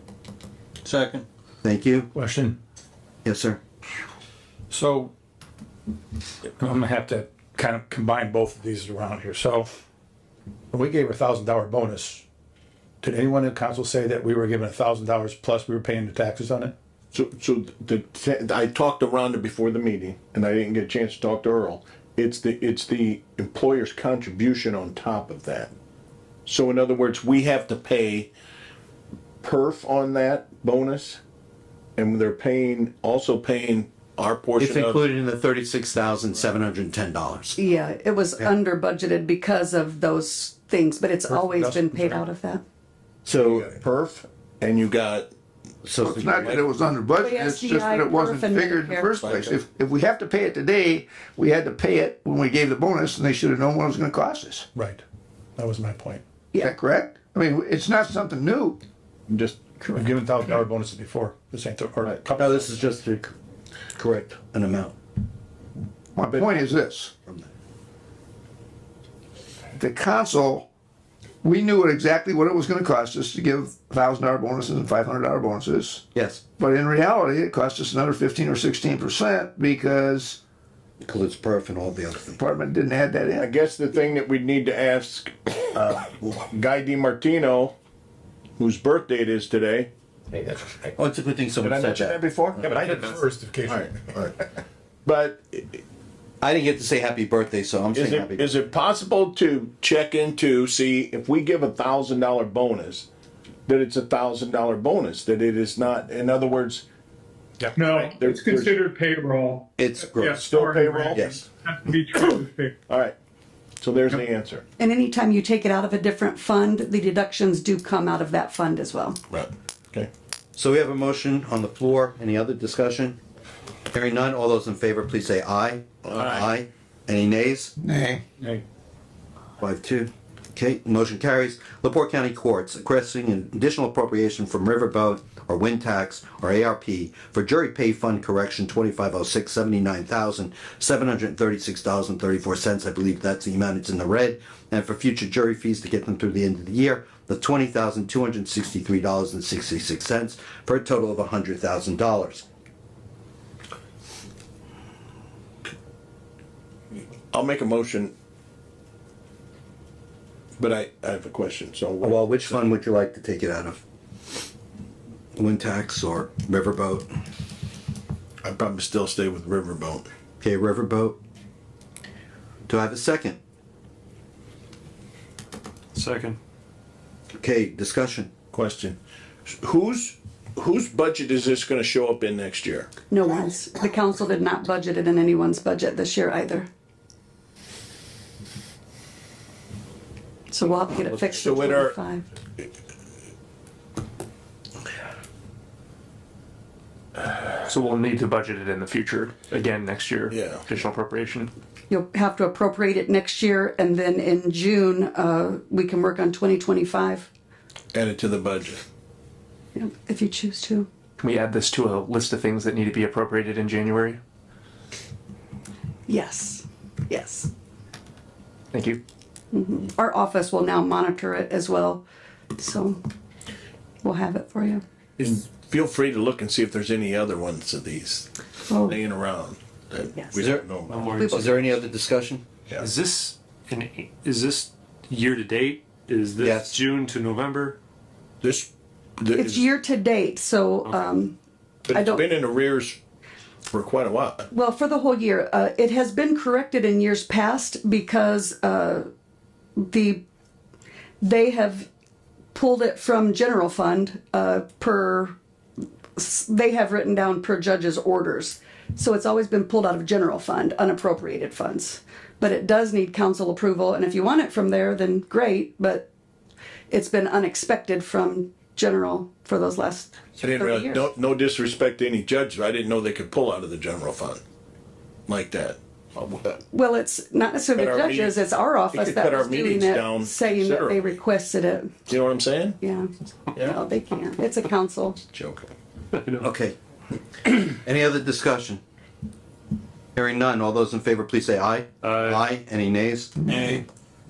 Second. Thank you. Question. Yes, sir. So I'm gonna have to kind of combine both of these around here. So we gave a thousand dollar bonus. Did anyone in council say that we were given a thousand dollars plus we were paying the taxes on it? So, so the, te- I talked to Rhonda before the meeting and I didn't get a chance to talk to Earl. It's the, it's the employer's contribution on top of that. So in other words, we have to pay perf on that bonus and they're paying, also paying our It's portion of. included in the thirty-six thousand seven hundred and ten dollars. Yeah, it was under budgeted because of those things, but it's always been paid out of that. So perf and you got, So It's not that it was under budget, Well, yeah, it's just that CI it wasn't perf and figured in the Medicare. first place. If, if we have to pay it today, we had to pay it when we gave the bonus, and they should have known what it was gonna cost us. Right. That was my point. Is that correct? I mean, it's not something new. just, We've given thousand dollar bonuses before. This ain't the, or a couple. no, this is just a- correct. an amount. My point is this. The council, we knew what- exactly what it was gonna cost us to give thousand dollar bonuses and five hundred dollar bonuses. Yes, But in reality, it cost us another fifteen or sixteen percent because includes perf and all the other the things. department didn't add that I in. guess the thing that we'd need to ask, uh, Guy DiMartino, whose birthday it is today. Oh, it's a good thing someone Did I said mention that that. before? Yeah, but I did first, if case. But I didn't get to say happy birthday, so I'm saying Is happy. it, is it possible to check into, see if we give a thousand dollar bonus, that it's a thousand dollar bonus, that it is not, in other words, No, There- it's considered payroll. It's gross. Still payroll? Yes. Has to be treated as payroll. all right, so there's the answer. And anytime you take it out of a different fund, the deductions do come out of that fund as well. Right. Okay. So we have a motion on the floor. Any other discussion? Hearing none, all those in favor, please say aye. Aye. Any nays? Nay. Hey, Five two. Okay, motion carries. Laporte County Courts requesting an additional appropriation from Riverboat or Wind Tax or ARP for jury pay fund correction twenty-five oh six seventy-nine thousand, seven hundred and thirty-six dollars and thirty-four cents. I believe that's the amount it's in the red. And for future jury fees to get them through the end of the year, the twenty thousand, two hundred and sixty-three dollars and sixty-six cents for a total of a hundred thousand dollars. I'll make a motion. But I, I have a question, so. what- Well, which fund would you like to take it out of? Wind Tax or Riverboat? I'd probably still stay with Riverboat. Okay, Riverboat. Do I have a second? Second. Okay, discussion. Question, whose, whose budget is this gonna show up in next year? No one's, the council did not budget it in anyone's budget this year either. So we'll have to get it fixed So in what are- twenty-five. So we'll need to budget it in the future, again, next year. Yeah. Additional appropriation. You'll have to appropriate it next year and then in June, uh, we can work on twenty twenty-five Add it to the budget. if you choose to. Can we add this to a list of things that need to be appropriated in January? Yes, yes. Thank you. our office will now monitor it as well. So we'll have it for you. And feel free to look and see if there's any other ones of these Oh, laying around that Yes. we don't know. about. Is there any other discussion? Is this an, is this year to date? Is this Yes. June to November? This, this It's year to date, so, um, but I it's don't- been in arrears for quite a while. well, for the whole year, uh, it has been corrected in years past because, uh, the, they have pulled it from general fund, uh, per, s- they have written down per judge's orders. So it's always been pulled out of general fund, unappropriated funds. But it does need council approval, and if you want it from there, then great, but it's been unexpected from general for those last I didn't thirty realize, years. no, no disrespect to any judges, I didn't know they could pull out of the general fund like that. Well, it's not necessarily Cut the our judges, meetings- it's our office could that cut our was doing meetings down it, saying that considerably. they requested it, You know what I'm saying? yeah. No, they can't, it's a council. Joking. Okay. Any other discussion? Hearing none, all those in favor, please say aye. Aye. Aye, any nays? hey.